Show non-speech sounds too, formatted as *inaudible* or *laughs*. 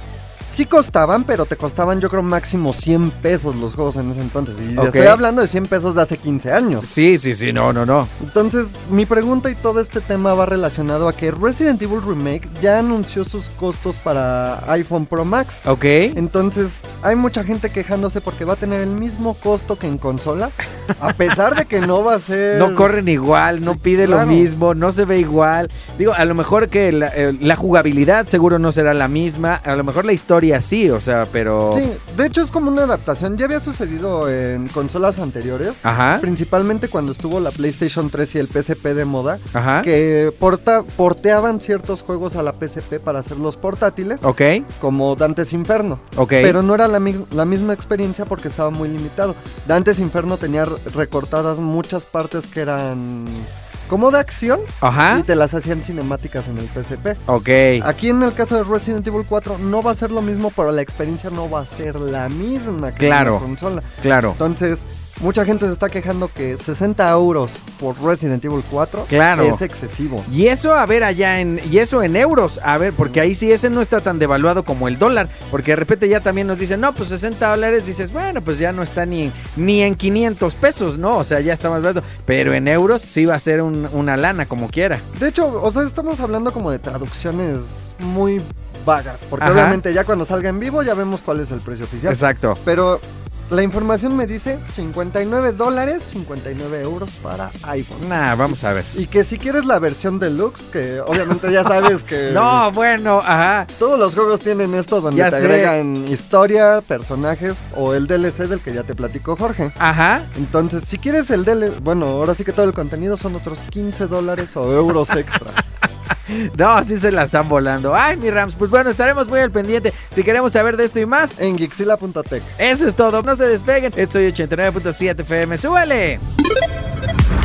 sí costaban, pero te costaban yo creo máximo 100 pesos los juegos en ese entonces. Y estoy hablando de 100 pesos de hace 15 años. Sí, sí, sí, no, no, no. Entonces, mi pregunta y todo este tema va relacionado a que Resident Evil Remake ya anunció sus costos para iPhone Pro Max. Ok. Entonces, hay mucha gente quejándose porque va a tener el mismo costo que en consolas, a pesar de que no va a ser... *laughs* No corren igual, no Sí, pide lo mismo, no se ve igual. Digo, a lo mejor que la, eh, la jugabilidad seguro no será la misma, a lo mejor la historia historia sí, o sea, pero... Sí, de hecho es como una adaptación. Ya había sucedido en consolas anteriores. Ajá, Principalmente cuando estuvo la PlayStation 3 y el PSP de moda. ajá. Que porta- porteaban ciertos juegos a la PSP para hacerlos portátiles. Ok, Como Dantes Inferno. ok. Pero no era la, mi- la misma experiencia porque estaba muy limitado. Dantes Inferno tenía recortadas muchas partes que eran como de acción Ajá, y te las hacían cinemáticas en el PSP. ok. Aquí en el caso de Resident Evil 4 no va a ser lo mismo, pero la experiencia no va a ser la misma que Claro. en la consola. Claro. Entonces, mucha gente se está quejando que 60 euros por Resident Evil 4 Claro. es excesivo. Y eso, a ver, allá en. Y eso en euros. A ver, porque ahí sí ese no está tan devaluado como el dólar. Porque de repente ya también nos dicen, no, pues 60 dólares. Dices, bueno, pues ya no está ni en, ni en 500 pesos, ¿no? O sea, ya está más barato. Pero en euros sí va a ser un- una lana, como quiera. De hecho, o sea, estamos hablando como de traducciones muy vagas, porque Ajá. obviamente ya cuando salga en vivo ya vemos cuál es el precio oficial. Exacto. Pero la información me dice 59 dólares, 59 euros para iPhone. Nah, vamos a ver. Y que si quieres la versión deluxe, que obviamente ya sabes que *laughs* No, bueno, ajá. todos los juegos tienen esto donde Ya te sé. agregan historia, personajes o el DLC del que ya te platicó Jorge. Ajá. Entonces, si quieres el DLC, bueno, ahora sí que todo el contenido son otros 15 dólares o euros extra. *laughs* No, así se la están volando. Ay, mi Rams. Pues bueno, estaremos muy al pendiente. Si queremos saber de esto y más, en Gixila.tech. eso es todo. No se despeguen. Esto soy 89.7 FM. ¡Súbele!